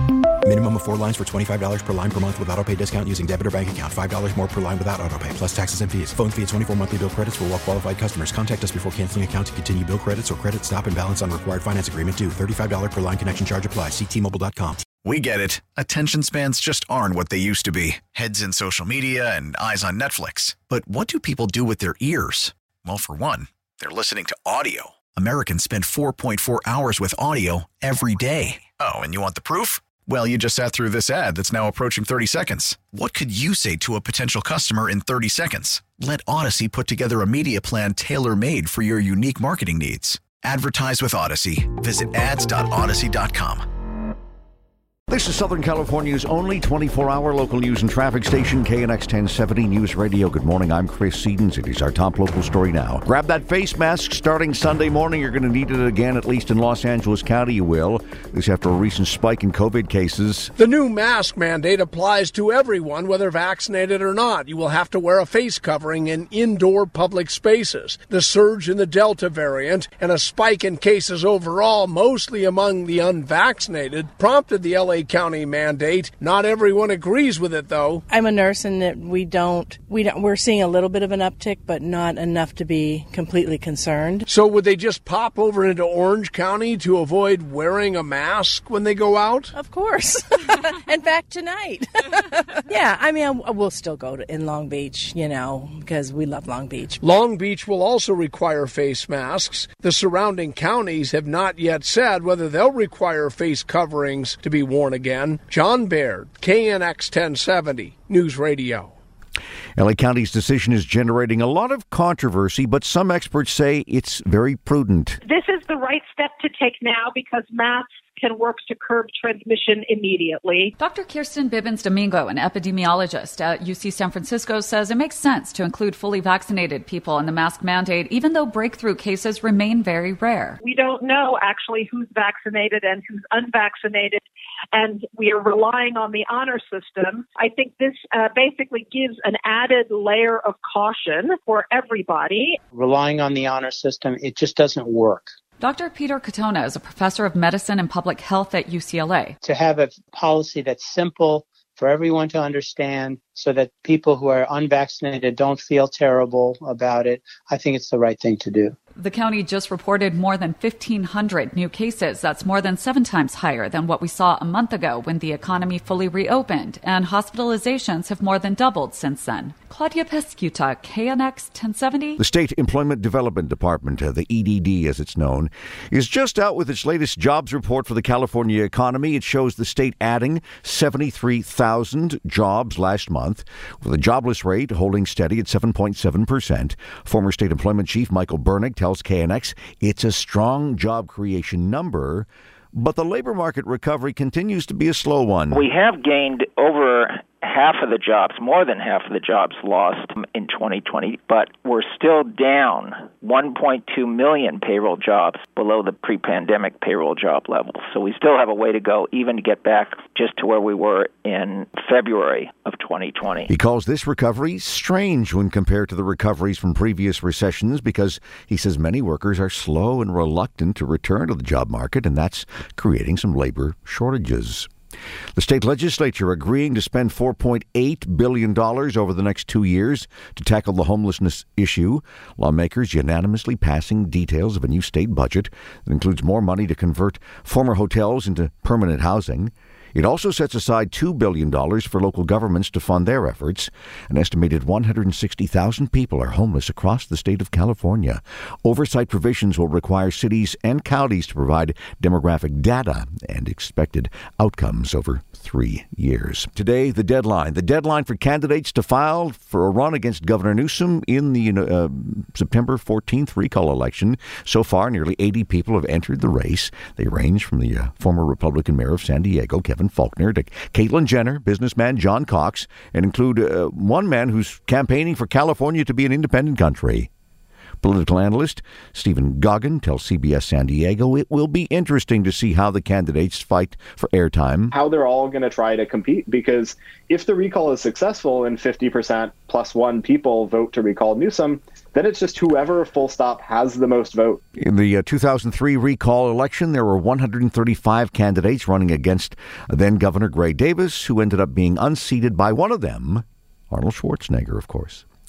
Minimum of four lines for $25 per line per month with auto pay discount using debit or bank account. $5 more per line without auto pay, plus taxes and fees. Phone fee at 24 monthly bill credits for all well qualified customers. Contact us before canceling account to continue bill credits or credit stop and balance on required finance agreement due. $35 per line connection charge apply. Ctmobile.com. We get it. Attention spans just aren't what they used to be. Heads in social media and eyes on Netflix. But what do people do with their ears? Well, for one, they're listening to audio. Americans spend 4.4 hours with audio every day. Oh, and you want the proof? Well, you just sat through this ad that's now approaching 30 seconds. What could you say to a potential customer in 30 seconds? Let Odyssey put together a media plan tailor made for your unique marketing needs. Advertise with Odyssey. Visit ads.odyssey.com. This is Southern California's only 24 hour local news and traffic station, KNX 1070 News Radio. Good morning, I'm Chris Sedens. It is our top local story now. Grab that face mask starting Sunday morning. You're going to need it again, at least in Los Angeles County, you will. This after a recent spike in COVID cases. The new mask mandate applies to everyone, whether vaccinated or not. You will have to wear a face covering in indoor public spaces. The surge in the Delta variant and a spike in cases overall, mostly among the unvaccinated, prompted the LA County mandate. Not everyone agrees with it, though. I'm a nurse, and that we don't we don't we're seeing a little bit of an uptick, but not enough to be completely concerned. So would they just pop over into Orange County to avoid wearing a mask when they go out? Of course. in fact, tonight. yeah, I mean, we'll still go to, in Long Beach, you know, because we love Long Beach. Long Beach will also require face masks. The surrounding counties have not yet said whether they'll require face coverings to be worn again. John Baird, KNX 1070, News Radio. LA County's decision is generating a lot of controversy, but some experts say it's very prudent. This is the right step to take now because masks can work to curb transmission immediately. Dr. Kirsten Bibbins Domingo, an epidemiologist at UC San Francisco, says it makes sense to include fully vaccinated people in the mask mandate, even though breakthrough cases remain very rare. We don't know actually who's vaccinated and who's unvaccinated, and we are relying on the honor system. I think this uh, basically gives an added layer of caution for everybody. Relying on the honor system, it just doesn't work. Dr. Peter Katona is a professor of medicine and public health at UCLA. To have a policy that's simple for everyone to understand so that people who are unvaccinated don't feel terrible about it, I think it's the right thing to do. The county just reported more than 1,500 new cases. That's more than seven times higher than what we saw a month ago when the economy fully reopened, and hospitalizations have more than doubled since then. Claudia Peschiutta, KNX 1070. The State Employment Development Department, uh, the EDD as it's known, is just out with its latest jobs report for the California economy. It shows the state adding 73,000 jobs last month, with the jobless rate holding steady at 7.7%. Former State Employment Chief Michael Bernick tells KNX it's a strong job creation number, but the labor market recovery continues to be a slow one. We have gained over half of the jobs, more than half of the jobs lost in 2020, but we're still down 1.2 million payroll jobs below the pre pandemic payroll job levels. So we still have a way to go, even to get back just to where we were in February of 2020. He calls this recovery strange when compared to the recoveries from previous recessions because he says many workers are slow and reluctant to return to the job market, and that's creating some labor shortages. The state legislature agreeing to spend $4.8 billion over the next two years to tackle the homelessness issue. Lawmakers unanimously passing details of a new state budget that includes more money to convert former hotels into permanent housing. It also sets aside $2 billion for local governments to fund their efforts. An estimated 160,000 people are homeless across the state of California. Oversight provisions will require cities and counties to provide demographic data and expected outcomes over three years. Today, the deadline. The deadline for candidates to file for a run against Governor Newsom in the uh, September 14th recall election. So far, nearly 80 people have entered the race. They range from the uh, former Republican mayor of San Diego, Kevin Faulconer, to Caitlyn Jenner, businessman John Cox, and include uh, one man who's campaigning for California to be an independent country. Political analyst Stephen Goggin tells CBS San Diego it will be interesting to see how the candidates fight for airtime. How they're all going to try to compete because if the recall is successful and 50% plus one people vote to recall Newsom, then it's just whoever, full stop, has the most vote. In the uh, 2003 recall election, there were 135 candidates running against then Governor Gray Davis, who ended up being unseated by one of them, Arnold Schwarzenegger, of course.